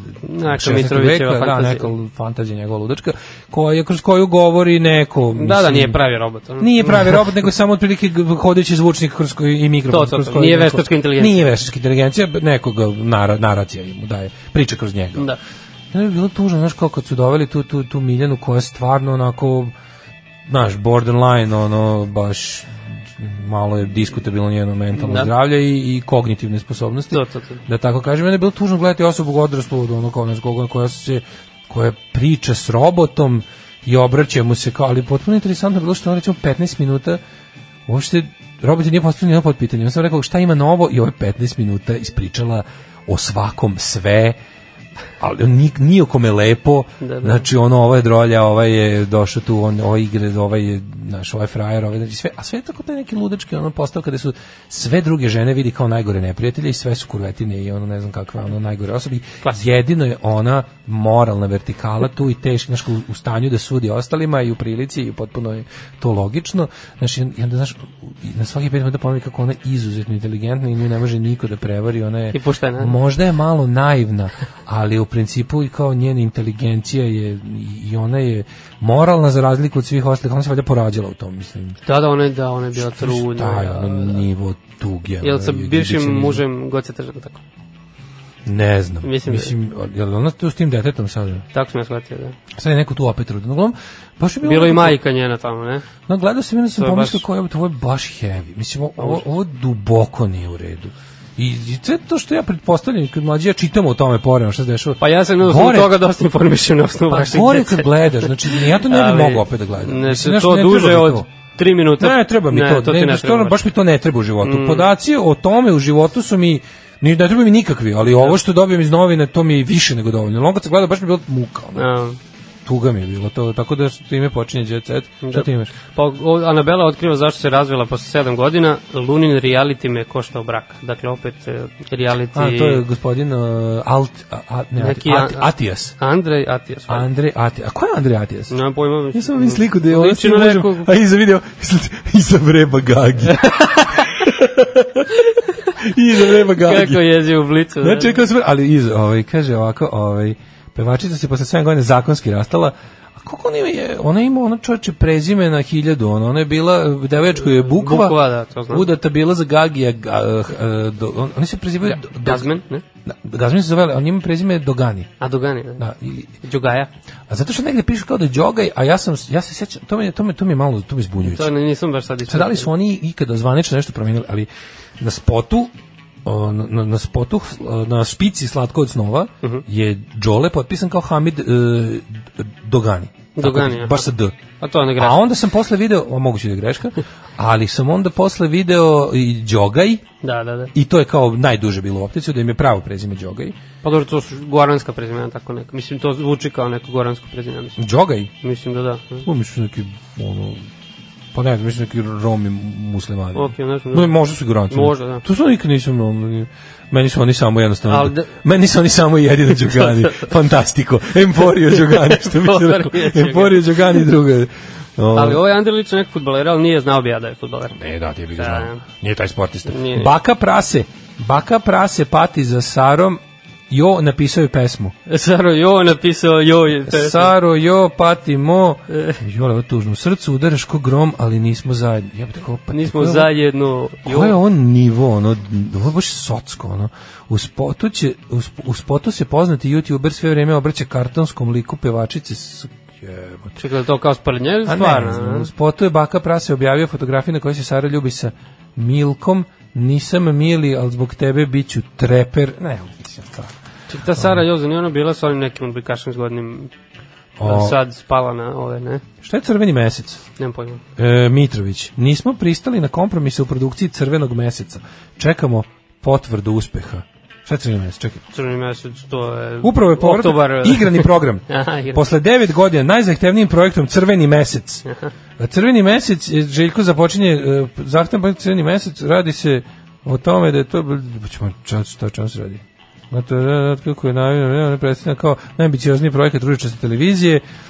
Neka 16. Mitrovićeva veka, da, fantazija. neka fantazija njegova ludačka, koja, kroz koju govori neko. Da, da, nije pravi robot. ono. Nije pravi robot, nego je samo otprilike g- hodeći zvučnik kroz koji, i mikrofon. To, to, kroz to. koji Nije neko- veštačka inteligencija. Nije veštačka inteligencija, nekoga nara, naracija mu daje, priča kroz njega. Da. Ja je bilo tužno, znaš, kao kad su doveli tu, tu, tu Miljanu koja je stvarno onako, znaš, borderline, ono, baš malo je diskutabilno njeno mentalno Da. zdravlje i, i kognitivne sposobnosti. To, to, to. Da tako kažem, meni je bilo tužno gledati osobu odraslu od ono kao nas Gogona koja se koja priča s robotom i obraća mu se kao, ali potpuno interesantno je bilo što on recimo 15 minuta uopšte robot je nije postavio nijedno pod pitanje. On sam rekao šta ima novo i ovo je 15 minuta ispričala o svakom sve ali on ni, ni o kome lepo, Da, da. znači ono, ovo je drolja, ovaj je došao tu, on, ovaj igre, ovaj je, naš, ovaj je frajer, ovaj, znači sve, a sve je tako te neke ludačke ono postavka gde su sve druge žene vidi kao najgore neprijatelje i sve su kurvetine i ono ne znam kakve, ono najgore osobi. Jedino je ona moralna vertikala tu i teška, znaš, u, u stanju da sudi ostalima i u prilici i potpuno je to logično, znači, i onda, znaš, i na svaki pet minuta ponovi kako ona je izuzetno inteligentna i nju ne može niko da prevari, ona je I poštena. možda je malo naivna, ali u principu i kao njena inteligencija je i ona je moralna za razliku od svih ostalih, ona se valjda porađala u tom, mislim. Da, da, ona je, da, ona je bila trudna. Taj da, ono nivo tuge. Jel ono, sa i bivšim egzibicionizma. mužem god se tržan tako? Ne znam. Mislim Mislim, da- mislim jel ona tu s tim detetom sad? Tako sam ja shvatio, da. Sad je neko tu opet trudno. Uglavnom, baš je bilo... Bilo i nekako- majka njena tamo, ne? No, gledao sam i onda sam To je pomislio baš- kao, evo, ovo je baš heavy. Mislim, ovo- ovo, ovo duboko nije u redu. I, i sve to što ja pretpostavljam, kad mlađi ja čitam o tome poreno, šta se dešava. Pa ja sam na osnovu toga dosta informišem na osnovu pa vaših gore dece. kad gledaš, znači ja to ne bih Ali, mogao opet da gledam. Ne, Mislim, se znaš, to ne duže treba mi od to. 3 minuta. Ne, treba mi to. to ti ne, ne što, treba. baš mi to ne treba u životu. Mm. Podaci o tome u životu su mi ni ne treba mi nikakvi, Da. ali ovo što dobijem iz novina to mi je više nego dovoljno. Longa se gleda baš mi je bilo muka. ono. Tuga mi je bilo to, tako da time počinje Jet Set. Šta Da. ti imaš? Pa o, Anabela otkriva zašto se razvela posle 7 godina. Lunin reality me koštao brak. Dakle, opet e, reality... A, to je gospodin uh, Alt, a, a, ne, Ati, Neki Ati, An- Atijas. Andrej Atijas. valjda. Andrej Atijas. A ko je Andrej Atijas? Nemam pojma. Ja sam vidim sliku da je ono Liči na snimljeno, nekog- a iza video, iza vreba gagi. iza vreba gagi. Kako jezi u blicu. da. Znači, kao super, ali iz, ovaj, kaže ovako, ovaj, pevačica se posle 7 godina zakonski rastala, a koliko ona ima, je, ona ima ono čoveče prezime na hiljadu, ona, ona je bila, devoječko je Bukva, Bukva, da, to znam. udata bila za Gagija, ga, eh, do, on, oni se prezivaju... Do, do- Gazmen, ne? Da, Gazmen se zove, on njima prezime je Dogani. A Dogani, da. Da, ili, Đogaja. a zato što negde piše kao da je Đogaj, a ja sam, ja se sećam, to me, to me, to me malo, to me zbunjujuće. To ne, nisam baš sad Sad, da li su oni ikada zvanično nešto promenili, ali na spotu o, na- na, na spotu, o, na špici Slatko od snova Mhm. je Đole potpisan kao Hamid e, Dogani. Tako, da, Dogani, Da aha. baš sa D. A Pa to ne greš. A onda sam posle video, o, moguće da je greška, ali sam onda posle video i Đogaj, Da, da, da. i to je kao najduže bilo u opticu, da im je pravo prezime Đogaj. Pa dobro, to su goranska prezimena, tako neka. Mislim, to zvuči kao neko goransko prezime, mislim. Đogaj? Mislim da da. Pa mislim neki, ono, pa ne znam, mislim neki Romi muslimani. Ok, ne znam, da. No, možda su igranci. Možda, da. To su nikad nisam, ono, meni su oni samo jednostavno, Ali da- meni su oni samo jedino Đogani, fantastiko, Emporio Đogani, što bi se rekao, Emporio Đogani. Emporio Đogani i druga. O, Ali ovaj Andrej liči neki futbaler, ali nije znao bi ja da je futbaler. Ne, da, ti bi ga Da. znao. Nije taj sportista. Nije, nije. Baka prase, baka prase pati za sarom, jo, napisao je pesmu. Saro Jo je napisao Jo je... Saro, jo, patimo. Jo, ovo je tužno. U srcu udaraš ko grom, ali nismo zajedno. Ja bih tako, pa Nismo ko je ovo- zajedno... Ko je on nivo, ono, ovo je baš socko, ono. U spotu, će, u, sp- u spotu se poznati youtuber sve vreme obraća kartonskom liku pevačice s... Jebote. Čekaj, je to kao spored nje ili A stvarno? ne, ne znam, a? u spotu je baka prase objavio fotografiju na kojoj se Sara ljubi sa Milkom. Nisam mili, ali zbog tebe bit ću treper. Ne, mislim, stvarno. Čekaj, ta Sara Jo, nije ona bila sa onim nekim odbojkašem zgodnim... O. Sad spala na ove, ne? Šta je crveni mesec? Nemam pojma. E, Mitrović, nismo pristali na kompromise u produkciji Crvenog meseca. Čekamo potvrdu uspeha. Šta je Crveni mesec? Čekaj. Crveni mesec, to je... Upravo je povratak Oktobar, e. igrani program. Aha, igrani. Posle devet godina najzahtevnijim projektom Crveni mesec. Aha. Crveni mesec, e, Željko započinje e, zahtevan projekt Crveni mesec, radi se o tome da je to... Pa ćemo, čas- Šta čas se radi? Na to je otkako je najavljeno, ne predstavlja kao najambiciozniji projekat ružičaste televizije,